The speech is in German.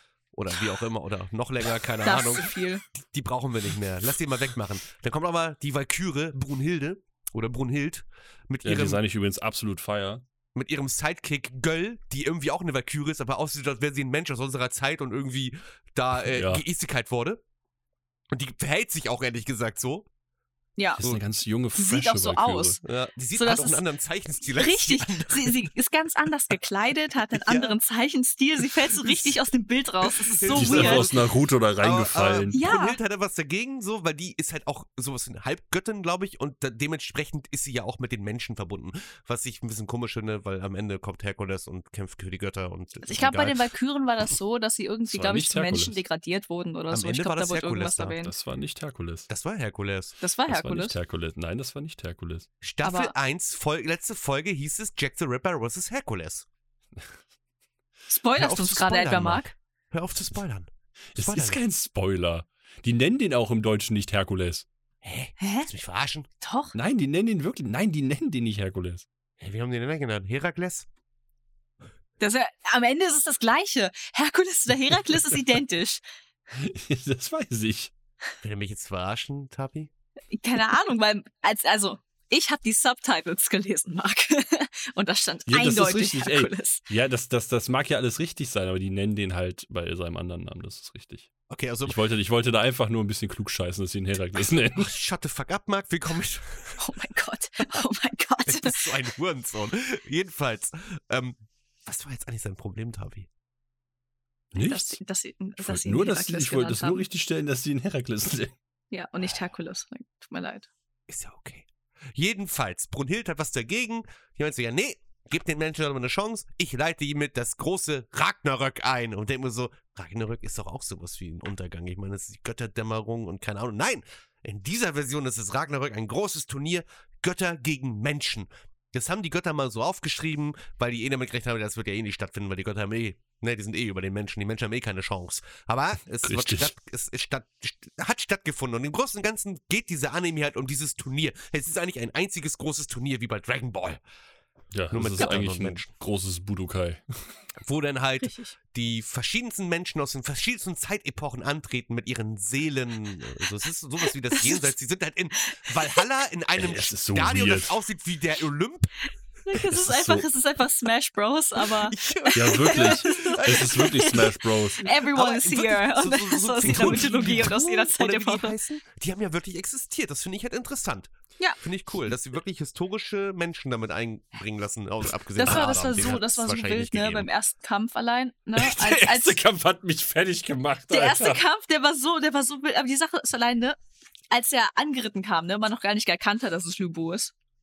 oder wie auch immer oder noch länger, keine Das Ahnung. ist zu viel. Die brauchen wir nicht mehr. Lass die mal wegmachen. Dann kommt aber die Walküre, Brunhilde oder Brunhild, mit Ja, die ihrem sei ich übrigens absolut feier. mit ihrem Sidekick Göll, die irgendwie auch eine Valkyrie ist, aber aussieht, als wäre sie ein Mensch aus unserer Zeit und irgendwie da äh, Ja. geiestigkeit wurde. Und die verhält sich auch ehrlich gesagt so. Ja. Das ist eine ganz junge, Sieht frische auch so Walküre. aus. Ja, die sieht So, halt das auch einen ist- anderen Zeichenstil. als die Richtig, sie, sie ist ganz anders gekleidet, hat einen Ja. anderen Zeichenstil, sie fällt so richtig aus dem Bild raus. Das ist so Die ist einfach weird. aus Naruto da Aber, reingefallen. aber Ja. Brunhild hat etwas dagegen, so, weil die ist halt auch sowas wie eine Halbgöttin, glaube ich, und da, dementsprechend ist sie ja auch mit den Menschen verbunden. Was ich ein bisschen komisch finde, weil am Ende kommt Herkules und kämpft für die Götter und. Also ich glaube, bei den Walküren war das so, dass sie irgendwie, Das war glaube ich, nicht zu Menschen Herkules. degradiert wurden oder Am so. Ende ich war glaube, da das wurde irgendwas Herkules da. erwähnt. Das war nicht Herkules. Das war Herkules. Das war Das war Ah, Herkules. nicht Herkules. Nein, das war nicht Herkules. Staffel Aber- 1, Fol letzte Folge hieß es Jack the Ripper vs. Herkules. Hör auf Spoilerst du uns zu gerade spoilern, etwa, Mann. Marc? Hör auf zu spoilern. Das Spoiler ist nicht. kein Spoiler. Die nennen den auch im Deutschen nicht Herkules. Hä? Hä? Willst du mich verarschen? Doch. Nein, die nennen ihn wirklich. Nein, die nennen den nicht Herkules. Hä, wie haben die den denn genannt? Herakles? Das ist ja, am Ende ist es das Gleiche. Herkules oder Herakles ist identisch. das weiß ich. Will er mich jetzt verarschen, Tapi? Keine Ahnung, weil, als, also, ich habe die Subtitles gelesen, Marc. Und da stand Ja, das ist eindeutig richtig, ey. Herkules. Ja, das, das, das mag ja alles richtig sein, aber die nennen den halt bei seinem anderen Namen. Das ist richtig. Okay, also. Ich wollte, ich wollte da einfach nur ein bisschen klug scheißen, dass sie ihn Herakles nennen. Ach, shut the fuck up, Marc. Wie komme ich. Oh mein Gott. Oh mein Du Gott. bist so ein Hurensohn. Jedenfalls. Ähm, was war jetzt eigentlich sein Problem, Tavi? Nichts. Dass, dass sie, Ich dass wollte sie ihn nur, dass sie- Herakles ich wollte genannt das nur haben. richtig stellen, dass sie ihn Herakles nennen. Ja, und nicht Herkules. Tut mir leid. Ist ja okay. Jedenfalls, Brunhild hat was dagegen. Die meint so, ja, nee, gib den Menschen doch mal eine Chance. Ich leite ihm mit das große Ragnarök ein. Und denke mir so, Ragnarök ist doch auch sowas wie ein Untergang. Ich meine, das ist die Götterdämmerung und keine Ahnung. Nein, in dieser Version ist es Ragnarök ein großes Turnier Götter gegen Menschen. Das haben die Götter mal so aufgeschrieben, weil die eh damit gerechnet haben, das wird ja eh nicht stattfinden, weil die Götter haben eh, ne, die sind eh über den Menschen, die Menschen haben eh keine Chance. Aber es, wird Richtig. statt, es ist statt, st- hat stattgefunden und im Großen und Ganzen geht diese Anime halt um dieses Turnier. Es ist eigentlich ein einziges großes Turnier wie bei Dragon Ball, Ja, Nur das mit ist Göttern eigentlich und ein Menschen. großes Budokai. wo dann halt Richtig. die verschiedensten Menschen aus den verschiedensten Zeitepochen antreten mit ihren Seelen. Also es ist sowas wie das Das ist- Jenseits. Die sind halt in Valhalla in einem Ey, das ist so Stadion, das weird. aussieht wie der Olymp. Es ist, ist einfach, so- es ist einfach Smash Bros, aber Ja, wirklich. es ist wirklich Smash Bros. everyone is wirklich here. so- Und das so- ist so aus jeder Figuren Mythologie wie und aus jeder Cthulhu Zeit oder der wie die Woche. heißen, Die haben ja wirklich existiert. Das finde ich halt interessant. Ja. Finde ich cool, dass sie wirklich historische Menschen damit einbringen lassen, aus- abgesehen Das von war, das war Adam, Ah, den so, hat's das war so wahrscheinlich wild, nicht ne? gegeben. Beim ersten Kampf allein. Ne? der Als, als, erste Kampf hat mich fertig gemacht. der Alter. erste Kampf, der war so, der war so wild. Aber die Sache ist allein, ne? Als er angeritten kam, ne, man noch gar nicht erkannt hat, dass es Lubu ist.